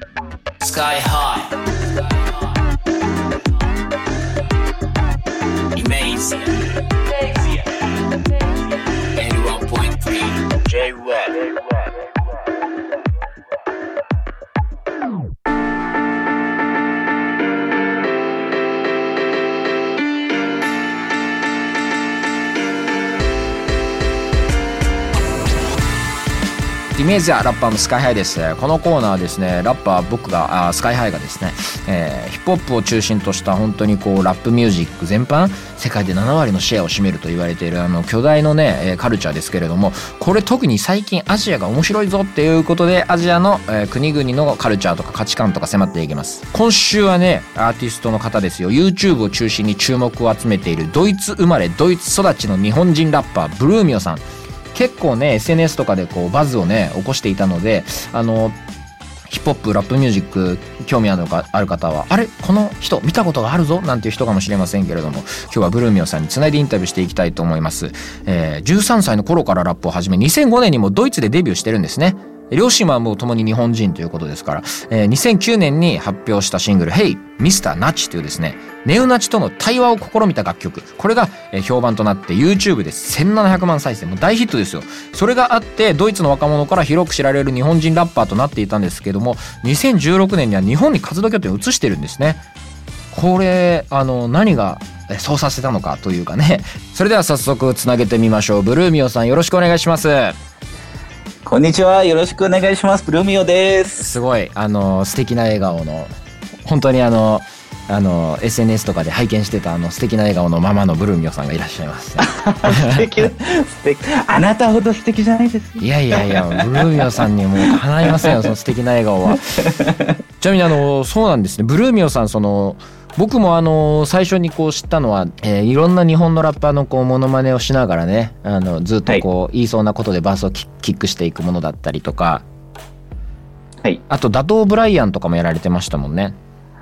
Sky high. Amazing. イメージはラッパーのスカイハイです。このコーナーはですねラッパー僕があスカイハイがですね、えーヒップホップを中心とした本当にこうラップミュージック全般世界で7割のシェアを占めると言われているあの巨大のねカルチャーですけれどもこれ特に最近アジアが面白いぞっていうことでアジアの、えー国々のカルチャーとか価値観とか迫っていきます。今週はねアーティストの方ですよ。YouTube を中心に注目を集めているドイツ生まれドイツ育ちの日本人ラッパーブルーミオさん。結構ね SNS とかでこうバズをね起こしていたのであのヒップホップラップミュージック興味あるかある方はあれ？この人見たことがあるぞ？なんていう人かもしれませんけれども今日はブルーミオさんにつないでインタビューしていきたいと思います、えー13歳の頃からラップを始め2005年にもドイツでデビューしてるんですね。両親はもう共に日本人ということですから、えー2009年に発表したシングル「Hey Mr. ナチ」というですねネオナチとの対話を試みた楽曲。これが評判となって YouTube で1700万再生。もう大ヒットですよ。それがあってドイツの若者から広く知られる日本人ラッパーとなっていたんですけども2016年には日本に活動拠点を移してるんですね。これあの何がそうさせたのかというかね。それでは早速つなげてみましょう。ブルーミオさんよろしくお願いします。こんにちは。よろしくお願いします。ブルーミオです。すごいあの素敵な笑顔の本当にあのあの SNS とかで拝見してたあの素敵な笑顔のママのブルーミオさんがいらっしゃいます、素敵、素敵。あなたほど素敵じゃないです。いやいやいやブルーミオさんにもうかないませんよその素敵な笑顔は ちなみにあのそうなんですねブルーミオさんその僕もあの最初にこう知ったのは、えーいろんな日本のラッパーのこうモノマネをしながらねあのずっとこう言いそうなことでバースをキキックしていくものだったりとか。はい。あと打倒ブライアンとかもやられてましたもんね